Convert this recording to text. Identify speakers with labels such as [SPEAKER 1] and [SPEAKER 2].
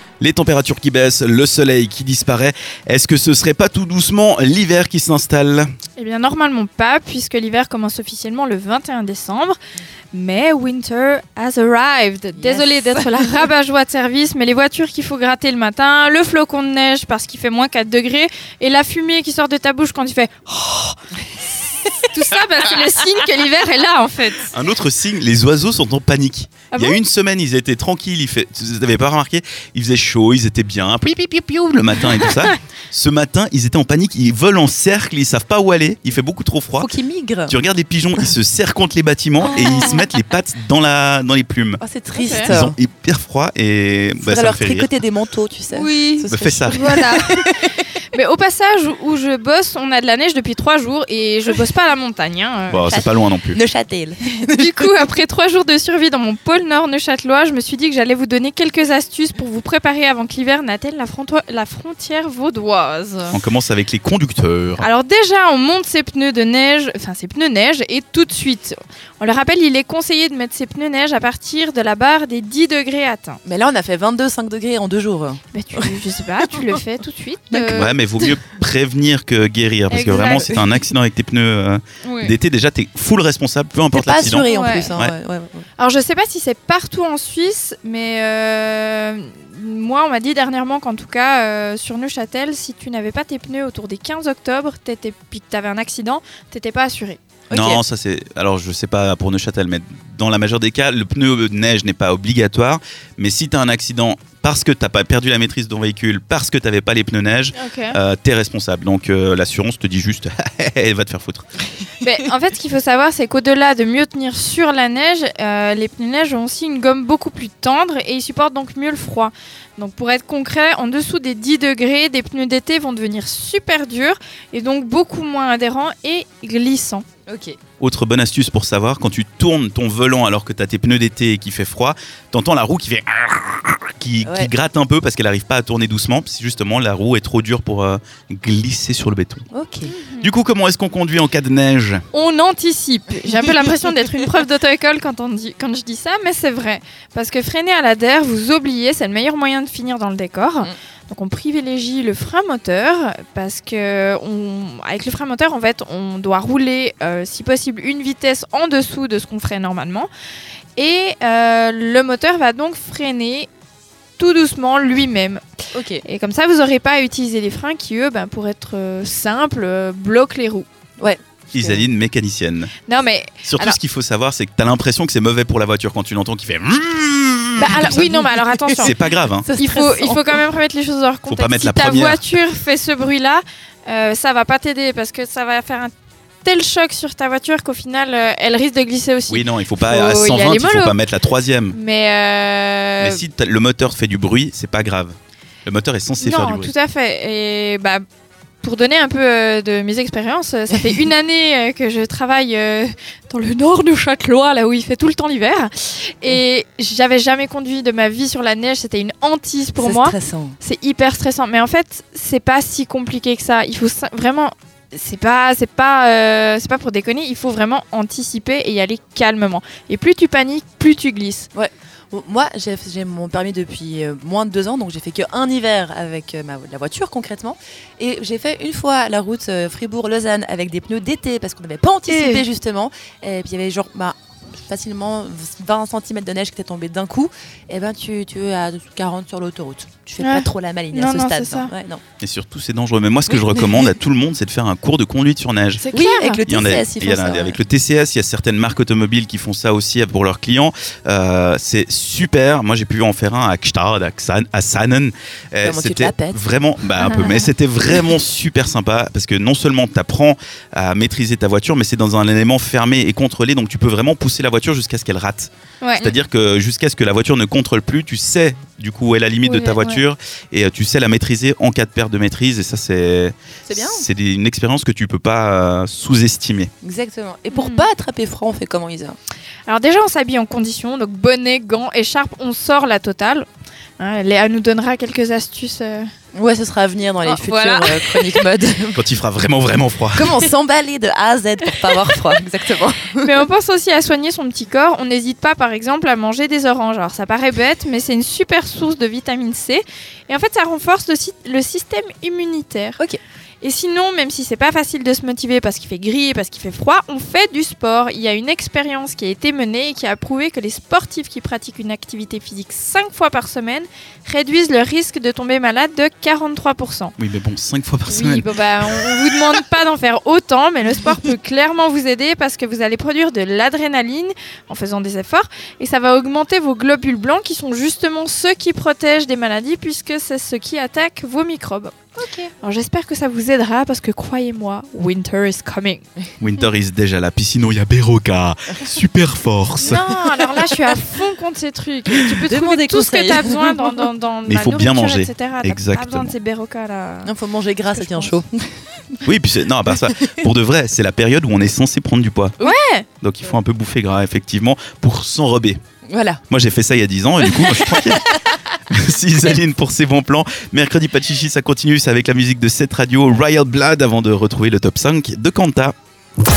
[SPEAKER 1] les températures qui baissent, le soleil qui disparaît. Est-ce que ce serait pas tout doucement l'hiver qui s'installe
[SPEAKER 2] Eh bien, normalement pas, puisque l'hiver commence officiellement le 21 décembre. Mais winter has arrived. Désolée d'être la rabat-joie de service, mais les voitures qu'il faut gratter le matin, le flocon de neige parce qu'il fait moins 4 degrés, et la fumée qui sort de ta bouche quand tu fais. Oh Tout ça, bah, c'est le signe que l'hiver est là, en fait.
[SPEAKER 1] Un autre signe, les oiseaux sont en panique.
[SPEAKER 2] Ah
[SPEAKER 1] il y a
[SPEAKER 2] bon
[SPEAKER 1] une semaine, ils étaient tranquilles, ils fait... vous n'avez pas remarqué, il faisait chaud, ils étaient bien, piou, piou, piou, piou, le matin et tout ça. Ce matin, ils étaient en panique, ils volent en cercle, ils savent pas où aller, il fait beaucoup trop froid.
[SPEAKER 3] Faut qu'il migre.
[SPEAKER 1] Tu regardes les pigeons, ils se serrent contre les bâtiments et ils se mettent les pattes dans, la... dans les plumes.
[SPEAKER 3] Ah, c'est triste.
[SPEAKER 2] Ok.
[SPEAKER 1] Ils ont hyper froid et bah,
[SPEAKER 3] Faudrait
[SPEAKER 1] ça me
[SPEAKER 3] leur
[SPEAKER 1] fait rire.
[SPEAKER 3] tricoter des manteaux, tu sais.
[SPEAKER 2] Oui.
[SPEAKER 3] Ce
[SPEAKER 1] Bah,
[SPEAKER 3] serait
[SPEAKER 1] fais ça.
[SPEAKER 2] Voilà. Mais au passage où je bosse, on a de la neige depuis trois jours et je bosse pas à la montagne. hein.
[SPEAKER 1] Bon, Bah, c'est pas loin non plus.
[SPEAKER 3] Neuchâtel.
[SPEAKER 2] Du coup, après trois jours de survie dans mon pôle nord neuchâtelois, je me suis dit que j'allais vous donner quelques astuces pour vous préparer avant que l'hiver n'atteigne la, fronto- la frontière vaudoise.
[SPEAKER 1] On commence avec les conducteurs.
[SPEAKER 2] Alors déjà, on monte ses pneus de neige, enfin ses pneus neige, et tout de suite. On le rappelle, il est conseillé de mettre ses pneus neige à partir de la barre des 10 degrés atteints.
[SPEAKER 3] Mais là, on a fait 22, 5 degrés en deux jours.
[SPEAKER 2] Bah, tu, je sais pas, tu le fais tout de suite. euh,
[SPEAKER 1] Ouais, mais vaut mieux prévenir que guérir. Parce que
[SPEAKER 2] Exact.
[SPEAKER 1] vraiment, si t'as un accident avec tes pneus euh,
[SPEAKER 2] oui.
[SPEAKER 1] d'été, déjà, t'es full responsable, peu
[SPEAKER 3] T'es
[SPEAKER 1] importe
[SPEAKER 3] pas
[SPEAKER 1] l'accident.
[SPEAKER 3] assuré en
[SPEAKER 2] Ouais.
[SPEAKER 3] plus. hein,
[SPEAKER 1] Ouais.
[SPEAKER 3] ouais, ouais, ouais.
[SPEAKER 2] Alors je sais pas si c'est partout en Suisse, mais euh, moi on m'a dit dernièrement qu'en tout cas euh, sur Neuchâtel, si tu n'avais pas tes pneus autour des 15 octobre, t'étais, puis que t'avais un accident, t'étais pas assuré.
[SPEAKER 3] Ok.
[SPEAKER 1] Non, ça c'est. Alors, je sais pas pour Neuchâtel, mais dans la majeure des cas, le pneu de neige n'est pas obligatoire. Mais si t'as un accident parce que t'as pas perdu la maîtrise de ton véhicule, parce que t'avais pas les pneus neige,
[SPEAKER 2] Ok.
[SPEAKER 1] euh, t'es responsable. Donc, euh, l'assurance te dit juste, elle va te faire foutre.
[SPEAKER 2] Mais en fait, ce qu'il faut savoir, c'est qu'au-delà de mieux tenir sur la neige, euh, les pneus neige ont aussi une gomme beaucoup plus tendre et ils supportent donc mieux le froid. Donc pour être concret, en dessous des 10 degrés, des pneus d'été vont devenir super durs et donc beaucoup moins adhérents et glissants.
[SPEAKER 3] Ok.
[SPEAKER 1] Autre bonne astuce pour savoir, quand tu tournes ton volant alors que t'as tes pneus d'été et qu'il fait froid, t'entends la roue qui fait. qui, qui
[SPEAKER 3] Ouais.
[SPEAKER 1] gratte un peu parce qu'elle n'arrive pas à tourner doucement, parce que justement la roue est trop dure pour euh, glisser sur le béton.
[SPEAKER 3] Ok.
[SPEAKER 2] Hmm.
[SPEAKER 1] Du coup, comment est-ce qu'on conduit en cas de neige
[SPEAKER 2] On anticipe. J'ai un peu l'impression d'être une preuve d'auto-école quand, on dit- quand je dis ça, mais c'est vrai. Parce que freiner à la der, vous oubliez, c'est le meilleur moyen de finir dans le décor. Donc on privilégie le frein moteur parce que on- avec le frein moteur, en fait, on doit rouler euh, si possible une vitesse en dessous de ce qu'on ferait normalement. Et euh, le moteur va donc freiner tout doucement lui-même.
[SPEAKER 3] Ok.
[SPEAKER 2] Et comme ça, vous n'aurez pas à utiliser les freins qui, eux, ben, pour être euh, simples, euh, bloquent les roues.
[SPEAKER 1] Isaline, mécanicienne.
[SPEAKER 2] Non, mais.
[SPEAKER 1] Surtout,
[SPEAKER 2] Alors-
[SPEAKER 1] ce qu'il faut savoir, c'est que t'as l'impression que c'est mauvais pour la voiture quand tu l'entends qui fait.
[SPEAKER 2] Bah, alors- oui, non, mais alors attention.
[SPEAKER 1] Mmh. C'est pas grave, hein.
[SPEAKER 3] Ça, c'est
[SPEAKER 2] Il faut, il
[SPEAKER 3] stressant.
[SPEAKER 2] faut quand même remettre les choses dans leur contexte.
[SPEAKER 1] pas mettre
[SPEAKER 2] si
[SPEAKER 1] la
[SPEAKER 2] ta
[SPEAKER 1] première.
[SPEAKER 2] voiture fait ce bruit-là, euh, ça va pas t'aider parce que ça va faire un tel choc sur ta voiture qu'au final, euh, elle risque de glisser aussi.
[SPEAKER 1] Oui, non, il faut pas à
[SPEAKER 2] Faut y aller
[SPEAKER 1] 120, il faut
[SPEAKER 2] mollo.
[SPEAKER 1] pas mettre la troisième.
[SPEAKER 2] Mais. euh,
[SPEAKER 1] Mais si t'as- le moteur fait du bruit, c'est pas grave. Le moteur est censé faire du
[SPEAKER 2] Non,
[SPEAKER 1] bruit.
[SPEAKER 2] tout à fait. Et bah, pour donner un peu euh, de mes expériences, euh, ça fait une année euh, que je travaille euh, dans le nord de Châtelois, là où il fait tout le temps l'hiver. Et j'avais jamais conduit de ma vie sur la neige. C'était une hantise pour
[SPEAKER 3] C'est
[SPEAKER 2] moi.
[SPEAKER 3] stressant.
[SPEAKER 2] C'est hyper stressant. Mais en fait, c'est pas si compliqué que ça. Il faut sa- vraiment. C'est pas, c'est pas, euh, c'est pas pour déconner. Il faut vraiment anticiper et y aller calmement. Et plus tu paniques, plus tu glisses.
[SPEAKER 3] Bon, Moi, j'ai j'ai mon permis depuis euh, moins de deux ans, donc j'ai fait qu'un hiver avec euh, ma- la voiture concrètement. Et j'ai fait une fois la route euh, Fribourg-Lausanne avec des pneus d'été parce qu'on n'avait pas anticipé
[SPEAKER 2] Eh.
[SPEAKER 3] justement. Et puis il y avait genre bah, facilement 20 cm de neige qui était tombée d'un coup. Et ben tu, tu es à 40 sur l'autoroute. Tu fais
[SPEAKER 2] Ouais.
[SPEAKER 3] pas trop la maline à
[SPEAKER 2] Non,
[SPEAKER 3] ce
[SPEAKER 2] non,
[SPEAKER 3] stade.
[SPEAKER 2] c'est
[SPEAKER 3] non. Ouais, non.
[SPEAKER 1] Et surtout, c'est dangereux. Mais moi, ce que je recommande à tout le monde, c'est de faire un cours de conduite sur neige.
[SPEAKER 2] C'est
[SPEAKER 3] Oui, avec le
[SPEAKER 1] Il y en a-
[SPEAKER 3] TCS, ils
[SPEAKER 1] il y
[SPEAKER 3] font
[SPEAKER 1] en a
[SPEAKER 3] ça.
[SPEAKER 1] des- avec le TCS, il y a certaines marques automobiles qui font ça aussi pour leurs clients. Euh, c'est super. Moi, j'ai pu en faire un à Gstaad, à, Xan- à Sanen. Euh,
[SPEAKER 3] Comment tu te
[SPEAKER 1] c'était
[SPEAKER 3] la pètes
[SPEAKER 1] vraiment, bah, un peu, mais c'était vraiment super sympa parce que non seulement tu apprends à maîtriser ta voiture, mais c'est dans un élément fermé et contrôlé, donc tu peux vraiment pousser la voiture jusqu'à ce qu'elle rate.
[SPEAKER 2] Ouais.
[SPEAKER 1] C'est-à-dire que jusqu'à ce que la voiture ne contrôle plus, tu sais du coup où est la limite
[SPEAKER 2] Oui,
[SPEAKER 1] de ta
[SPEAKER 2] ouais.
[SPEAKER 1] voiture et euh, tu sais la maîtriser en cas de perte de maîtrise. Et ça, c'est
[SPEAKER 3] C'est bien.
[SPEAKER 1] c'est des- une expérience que tu peux pas euh, sous-estimer.
[SPEAKER 3] Exactement. Et pour
[SPEAKER 2] Mm.
[SPEAKER 3] pas attraper froid, on fait comment, Isa
[SPEAKER 2] Alors déjà, on s'habille en condition, donc bonnet, gants, écharpe, on sort la totale. Hein, Léa nous donnera quelques astuces. euh.
[SPEAKER 3] Ouais, ce sera à venir dans les
[SPEAKER 2] Oh,
[SPEAKER 3] futures
[SPEAKER 2] voilà.
[SPEAKER 3] euh, chroniques mode.
[SPEAKER 1] Quand il fera vraiment, vraiment froid.
[SPEAKER 3] Comment s'emballer de A à Z pour pas avoir froid, exactement.
[SPEAKER 2] mais on pense aussi à soigner son petit corps. On n'hésite pas, par exemple, à manger des oranges. Alors, ça paraît bête, mais c'est une super source de vitamine C. Et en fait, ça renforce le, sy- le système immunitaire.
[SPEAKER 3] Ok.
[SPEAKER 2] Et sinon, même si c'est pas facile de se motiver parce qu'il fait gris et parce qu'il fait froid, on fait du sport. Il y a une expérience qui a été menée et qui a prouvé que les sportifs qui pratiquent une activité physique 5 fois par semaine réduisent le risque de tomber malade de 43%.
[SPEAKER 1] Oui, mais bon, 5 fois par
[SPEAKER 2] Oui,
[SPEAKER 1] semaine.
[SPEAKER 2] bon, bah, on on vous demande pas d'en faire autant, mais le sport peut clairement vous aider parce que vous allez produire de l'adrénaline en faisant des efforts et ça va augmenter vos globules blancs qui sont justement ceux qui protègent des maladies puisque c'est ce qui attaque vos microbes.
[SPEAKER 3] Ok.
[SPEAKER 2] Alors j'espère que ça vous aidera parce que croyez-moi, winter is coming.
[SPEAKER 1] Winter is déjà là. Puis sinon, il y a Berocca. Super force.
[SPEAKER 2] Non, alors là je suis à fond contre ces trucs. Tu peux trouver
[SPEAKER 3] Demandez
[SPEAKER 2] tout ce que
[SPEAKER 3] conseil.
[SPEAKER 2] tu as besoin dans, dans, dans
[SPEAKER 1] Mais il
[SPEAKER 2] la
[SPEAKER 1] faut bien
[SPEAKER 2] nourriture,
[SPEAKER 1] manger.
[SPEAKER 2] etc. T'as pas besoin
[SPEAKER 1] Exactement.
[SPEAKER 2] de ces berocas là.
[SPEAKER 3] Il faut manger gras,
[SPEAKER 2] C'est
[SPEAKER 3] ça
[SPEAKER 2] ce que
[SPEAKER 3] tient
[SPEAKER 2] je
[SPEAKER 3] chaud.
[SPEAKER 1] Oui, puis c'est- non, à part ça, pour de vrai, c'est la période où on est censé prendre du poids.
[SPEAKER 2] Ouais.
[SPEAKER 1] Donc il faut un peu bouffer gras, effectivement, pour s'enrober.
[SPEAKER 3] Voilà.
[SPEAKER 1] Moi, j'ai fait ça il y a 10 ans et du coup, moi, je suis tranquille. Merci Isaline pour ses bons plans. Mercredi pas de chichi, ça continue, c'est avec la musique de cette radio Royal Blood avant de retrouver le top 5 de Kanta.